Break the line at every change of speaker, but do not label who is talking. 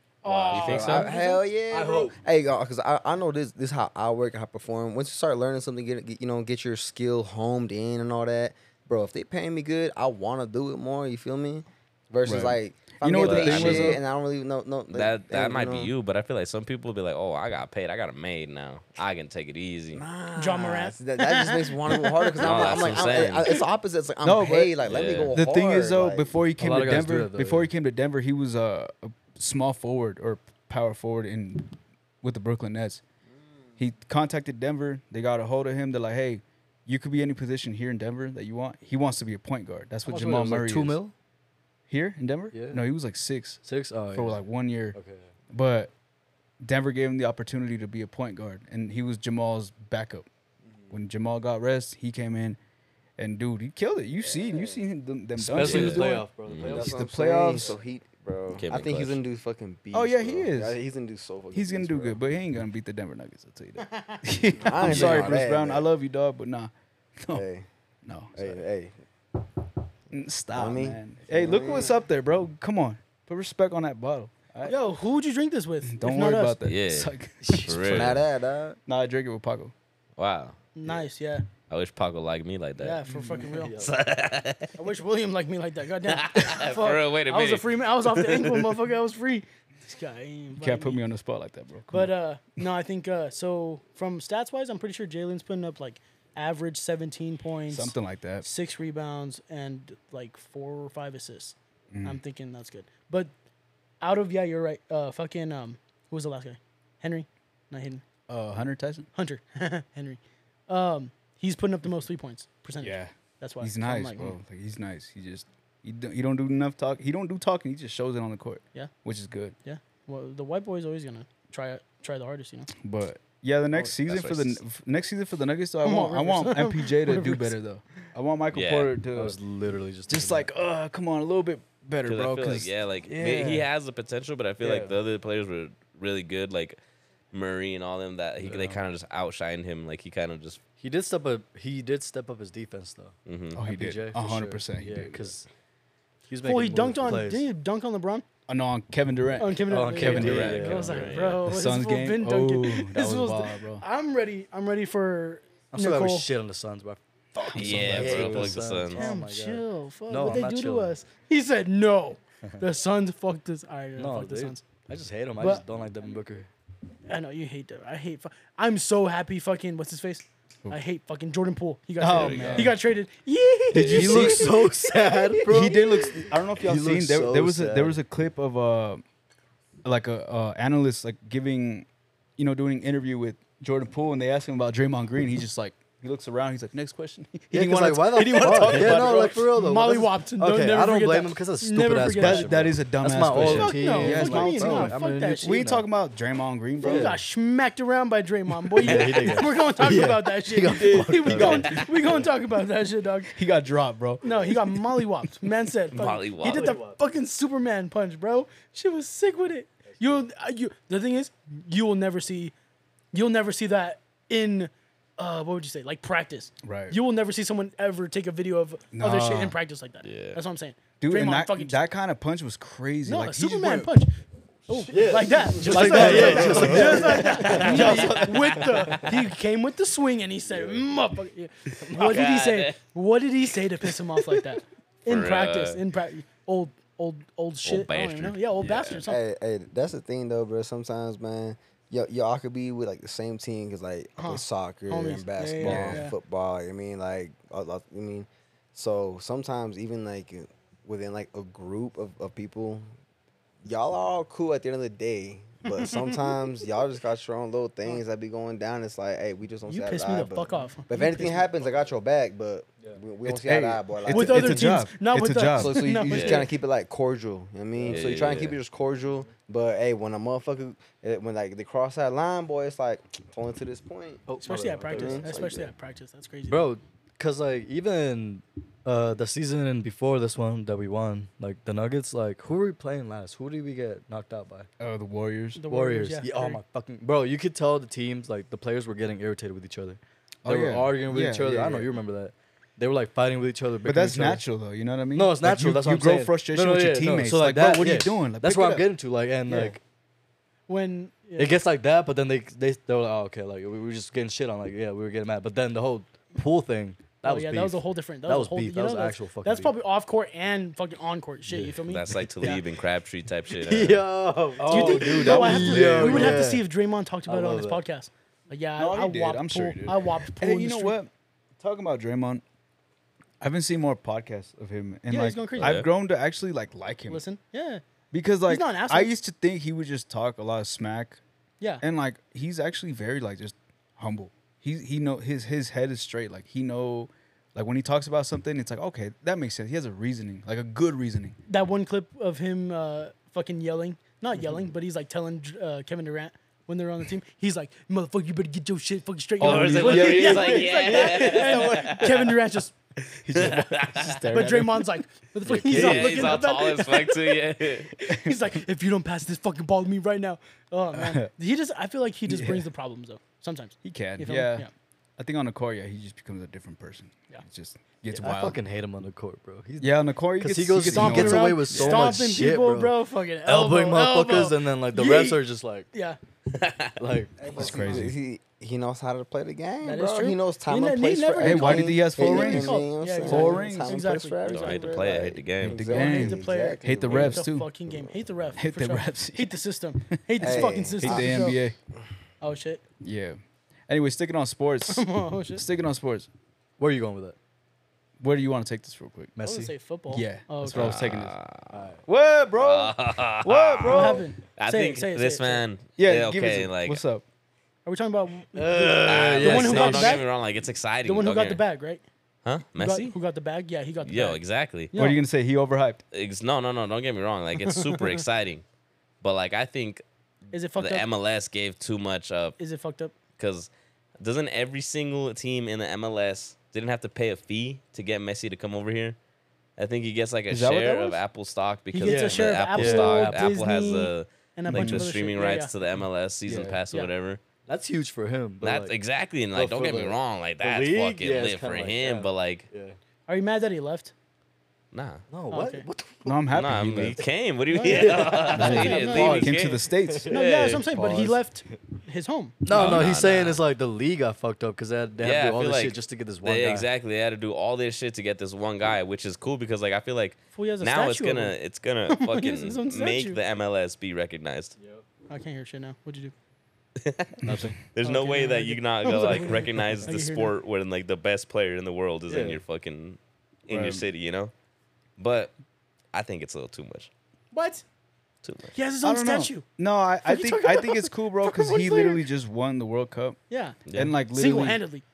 Oh,
You think so?
I- hell yeah!
I
bro.
hope.
Hey, y'all, because I, I know this this how I work, how I perform. Once you start learning something, get, get you know, get your skill homed in and all that, bro. If they paying me good, I want to do it more. You feel me?
Right.
Versus like, if I'm
You know what
getting
the
paid
thing was,
shit
though?
and I don't really know. No,
That that might
know.
be you, but I feel like some people be like, "Oh, I got paid. I got it made now. I can take it easy."
John Morant.
See, That, that just makes me want to go harder because
No,
I'm, like- I'm like,
that's what I'm
I'm-
saying.
I- it's the opposite. It's like I'm
No, but-
paid. Like, let me
Yeah.
go.
The thing is though,
hard, like-
before he came
lot
to
of guys do
Denver,
that, though,
before
yeah.
he came to Denver, he was a, a small forward or power forward in with the Brooklyn Nets. He contacted Denver. They got a hold of him. They're like, "Hey, you could be any position here in Denver that you want." He wants to be a point guard. That's what
What's
Jamal
it was, like
Murray
Two
is.
mil?
here in Denver.
Yeah.
No, he was like six
Six? Oh, yeah.
for like one year.
okay.
But Denver gave him the opportunity to be a point guard, and he was Jamal's backup.
Mm-hmm.
When Jamal got rest, he came in, and dude, he killed it. You seen, you seen him, them, them dunks he
Especially
was
the
doing.
playoff, bro. The playoff.
That's what
the
I'm saying.
playoffs.
So he, bro.
Came
I
in
think he's
clutch.
gonna do fucking beast.
Oh, yeah,
bro.
he is.
Yeah, he's gonna do so fucking.
He's gonna
beast,
do
bro.
good, but he ain't gonna beat the Denver Nuggets. I'll tell you that.
I ain't
I'm
doing
sorry,
all
Bruce
that,
Brown. I
man.
love you, dog, but nah, no,
Hey,
no,
hey,
sorry.
hey.
Mm, stop,
Dummy.
man. Hey, look what's up there, bro. Come on, put respect on that bottle. all right?
Yo, who would you drink this with?
Don't
if not
worry
us?
about that.
Yeah.
Suck.
Not
For real.
that, dog.
nah, I drink it with Paco.
Wow.
Nice, yeah.
I wish Paco liked me like that.
Yeah, for fucking real. I wish William liked me like that. Goddamn. Fuck.
real, wait a
I was a
minute.
free man. I was off the ankle, motherfucker. I was free. This guy ain't
You can't put
inviting
me on the spot like that, bro. Come
But
on.
uh, no, I think uh, so. From stats wise, I'm pretty sure Jalen's putting up like average 17 points,
something like that.
six rebounds, and like four or five assists.
Mm-hmm.
I'm thinking that's good. But out of yeah, you're right. Uh, fucking um, who was the last guy? Henry, not Hayden.
Uh, Hunter Tyson.
Hunter, Henry. Um, he's putting up the most three points percentage.
Yeah,
that's why
he's
So I'm
nice,
like,
bro.
mm,
Like, he's nice. He just he don't, he don't do enough talk. He don't do talking. He just shows it on the court.
Yeah.
which is good.
Yeah. Well, the white boy's always gonna try try the hardest, you know.
But yeah, the next season
Oh, that's
for the n-
racist.
f- next season for the Nuggets, though, I want I want MPJ to do better though. I want Michael
Yeah,
Porter
I
to
was literally just
just
thinking
like uh come on a little bit better,
Because
bro.
I feel like,
Because
yeah, like they- he
yeah.
has the potential, but I feel
Yeah.
like the other players were really good, like Murray and all them. That he they kind of just outshined him. Like he kind of just
that. he did step up. He did step up his defense though.
Mm-hmm.
oh he
MPJ,
did
for sure.
hundred percent. He
Yeah,
did.
because he was making
Well, he
more
dunked on.
plays.
Didn't he dunk on LeBron?
Oh, no, on Kevin Durant.
On Kevin
Oh,
Durant.
on Kevin
yeah,
Durant,
yeah, yeah. I
Kevin
was like,
Durant,
bro,
The
this
Suns
fool
game?
been dunking.
Ooh, that
This
was
fool's-
wild, bro.
I'm ready. I'm ready for
I'm still
Nicole.
like shit on the Suns, but I fucking
Yeah,
love
bro,
the
fuck the Suns.
Oh
Damn,
my God.
chill. Fuck,
No,
what
I'm
they
not
do to
chilling.
us? He said no. The Suns fucked us. I
No,
fuck the
dude.
Suns.
I just hate him. I
But-
just don't like Devin Booker.
I know you hate that. I hate. Fu- I'm so happy. Fucking what's his face? I hate fucking Jordan Poole. He got.
Oh,
traded.
man.
He got traded. Yeah.
Did you
He
see-
looks-
so sad,
He did look. I don't know if y'all
He
seen
looked
there.
so
there was a,
sad.
there was a clip of uh, like a uh, analyst like giving, you know, doing an interview with Jordan Poole, and they asked him about Draymond Green. He's just like he looks around. He's like, next question. He
Yeah,
didn't
'cause,
want
like, why the
to. He didn't want to
fuck?
talk
Yeah,
about
no,
it.
like, for real, though. what
Molly
is-
whopped. Don't-
Okay,
never
I don't
forget
blame
that.
him because that's a
Never
stupid ass
forget
question.
that,
That's-
that
bro.
is a dumbass
That's my
question.
old
Fuck
team.
no,
Yeah,
fuck
my
you,
old
no, fuck
team. I'm a new
that
team
shit.
We ain't
now.
talking about Draymond Green, bro.
You got smacked around by Draymond, boy. We're gonna talk about that shit. we gonna we gonna talk about that shit, dog.
He got dropped, bro.
No, he got mollywopped. Man said, fucking- He did the fucking Superman punch, bro. She was sick with it. You, uh, you. The thing is, you will never see, you'll never see that in, uh, what would you say, like practice.
Right.
You will never see someone ever take a video of other shit
Nah.
in practice like that. Yeah. That's what I'm saying.
Dude, and that,
fucking
that kind of punch was crazy.
no,
like
a
he just
Superman
went-
punch. Oh, like that, just like, that, yeah, just like that, with the he came with the swing and he said, "Motherfucker." Yeah. "What did he say? What did he say to piss him off like that?" In
For,
practice,
uh,
in practice, old, old, old shit. I don't even
bastard.
know. Yeah, old bastard. Something.
Hey, hey, that's the thing though, bro. Sometimes, man, y- y'all could be with like the same team because like
Huh.
with soccer
Uh-huh. Homies. Yeah,
and basketball,
yeah,
and
yeah.
football. I mean, like, I I mean, so sometimes even like within like a group of, of people, y'all are all cool at the end of the day. But sometimes y'all just got your own little things that be going down. It's like, hey, we just don't.
You
see eye to
pissed me
eye,
the
but-
fuck off.
But if
You
anything
pissed me
happens, I got your back. But we, we don't
It's-
see eye to
hey,
eye, boy. Like
it's
With
a-
that.
it's
other
a
teams,
job.
not
It's
with
a
the-
job.
So, so you,
No,
you
for
just
sure.
kind of keep it like cordial. You know what I mean?
Yeah,
so you
yeah,
try and
yeah,
keep
yeah.
it just cordial, but hey, when a motherfucker, eh, when like they cross that line, boy, it's like it's only to this point.
Oh, my
especially
bad,
at
my bad.
practice.
It's like
Especially
that.
at practice. That's crazy,
bro. Cause like even uh the season before this one that we won, like the Nuggets, like who were we playing last? Who did we get knocked out by?
Oh, the Warriors.
The
Warriors.
yeah,
Yeah, oh
very-
my fucking bro, you could tell the teams like the players were getting irritated with each other. They
Oh,
were
yeah.
arguing with
Yeah,
each other.
yeah,
I know
yeah.
you remember that. They were like fighting with each other.
But that's natural, though. You know what I mean?
No, it's
Like,
natural.
you,
that's what
you
I'm
grow
saying.
frustration
No, no,
with your
yeah, no.
teammates.
So
like,
like that,
bro, what are
yeah.
you doing? Like,
that's
pick it
what I'm
up.
getting to. Like, and
Yeah.
like
When yeah.
it gets like that, but then they they they were like, oh, okay, like we were just getting shit on. Like, yeah, we were getting mad. But then the whole pool thing, that
oh,
was
yeah,
beef.
that was a whole different. That,
That
was,
was
a whole,
beef.
you
That
know,
was
that's-
actual fucking
That's
beef.
probably off court and fucking on court shit. You feel me?
that's like Talib and Crabtree type shit. Uh, huh?
Do
Yo,
you
oh,
think?
dude,
bro,
that
I
was
have to-
lit.
we would have to
Yeah.
see if Draymond talked about it on
love
this
that.
podcast. Like, yeah,
No,
I,
he
I
did.
whopped
I'm
pool.
sure he did.
I whopped pool.
Hey,
in
you
the
know
street.
what? Talking about Draymond, I haven't seen more podcasts of him, and
Yeah, he's
like
going crazy.
I've
Yeah.
grown to actually like like him
Listen, yeah,
because like
not an asshole.
I used to think he would just talk a lot of smack,
yeah.
and like he's actually very like just humble. He he know his his head is straight. Like he know, like when he talks about something, it's like okay, that makes sense. He has a reasoning, like a good reasoning.
that one clip of him uh, fucking yelling, not yelling, but he's like telling uh, Kevin Durant when they're on the team, he's like, "Motherfucker, you better get your shit fucking straight."
Oh, is that what he's like, yeah.
that. And Kevin Durant just. but Draymond's like, what the fuck? He's
yeah,
not looking
he's all
up at
tall
it.
as fuck too. Yeah,
He's like, if you don't pass this fucking ball to me right now, oh man, he just. I feel like he just brings the problems though. Sometimes
He can,
You feel me?
yeah.
Yeah.
I think on the court, yeah, he just becomes a different person.
Yeah.
It just gets
I
wild.
fucking hate him on the court, bro. He's
yeah, on the court,
Because
gets,
he goes-
gets
he
known.
gets away
around,
with so much
stomping
shit,
people,
bro.
Fucking elbow,
elbowing motherfuckers,
elbow.
and then like the
Yeet.
refs are just like,
yeah.
like,
It's crazy.
He he knows how to play the game,
That is
bro.
true.
He knows time
He ne-
and
he
place
never
for
gets
everything.
Hey, why did he has four
You know
rings?
what I'm saying?
Yeah, exactly.
Four rings.
Exactly.
Exactly. For
Don't
everything,
hate to
bro.
play it. I
Like,
hate the game.
Hate the
exactly,
game.
Hate the player.
exactly,
Hate the
bro.
refs
the
too.
fucking game. Hate the ref.
Hate
for
the
sure.
refs, yeah.
Hate the system. Hate this
Hey,
fucking
hate
Hate
system.
the
for sure.
NBA.
Oh shit.
Yeah. Anyway, sticking on sports.
Oh shit.
sticking on sports.
where are you going with that?
Where do you want to take this real quick?
I wouldn't
Messi.
say football.
Yeah,
Oh,
that's
okay.
what I was taking this.
Ah.
What, bro?
Oh.
what,
What
bro?
happened?
I
Say it,
think
say it, say
this
it, say it.
man.
Yeah, give it
okay.
to-
like,
what's up?
Are we talking about
Uh, yes,
one who
no,
got
don't
back-
get me wrong. Like, it's exciting.
the one who
don't
got
get
the
me-
bag, right?
Huh?
Who got,
Messi?
who got the bag? Yeah, he got the
Yo,
bag.
exactly.
What are
No.
you gonna say? He overhyped.
Ex- no, no, no. Don't get me wrong. Like, it's super exciting. But, like, I think
Is it
the
fucked up?
MLS gave too much up
Is it fucked up?
because doesn't every single team in the MLS didn't have to pay a fee to get Messi to come over here? I think he gets like a
Is that what that
share of
was?
Apple stock because
gets a
the
share of
Apple
Apple,
stock. Apple has
Disney,
the
And a
like
bunch
the
of other
streaming
shit. Yeah,
rights
yeah.
to the MLS season
Yeah.
pass or
Yeah.
whatever.
That's huge for him. But
That's
like,
exactly and like
but
don't
for
get me
the-
wrong, like
the
that's
league,
fucking
yeah, it's
lit
kinda
for
like
him.
that.
but like
yeah.
Are you mad that he left? Oh,
nah,
No, what?
okay. Oh,
What the
No, I'm happy.
nah, I
he
mean, he
left.
came. What do you mean?
Yeah.
He didn't
no,
leave, he
came to the states.
No, yeah, that's what I'm saying. But he
Pause.
left his home.
No,
No,
no,
no,
he's saying
no.
it's like the league got fucked up because they had, they had to
Yeah,
do
I
all
feel
this
like
shit just to get this one
they,
guy.
Exactly, they had to do all this shit to get this one guy, which is cool because like I feel like
Fool, he has a
now it's
statue of
gonna
him.
it's gonna
has his own
fucking make
statue.
the MLS be recognized.
I can't hear shit now. What'd you do?
Nothing.
There's no
Okay,
way
now I
that you're
get-
not
I'm
gonna
sorry.
like recognize
I
the
can hear
sport when like the best player in the world is in
Yeah.
your fucking in your
Right.
city, you know. But I think it's a little too much.
What?
Too much.
He has his
I
own
don't know.
statue.
No, I, I
What you
think
talking
I think
about?
it's cool, bro,
Fucking
because
one
he
player.
literally just won the World Cup.
Yeah.
Yeah.
And like literally,
Single-handedly.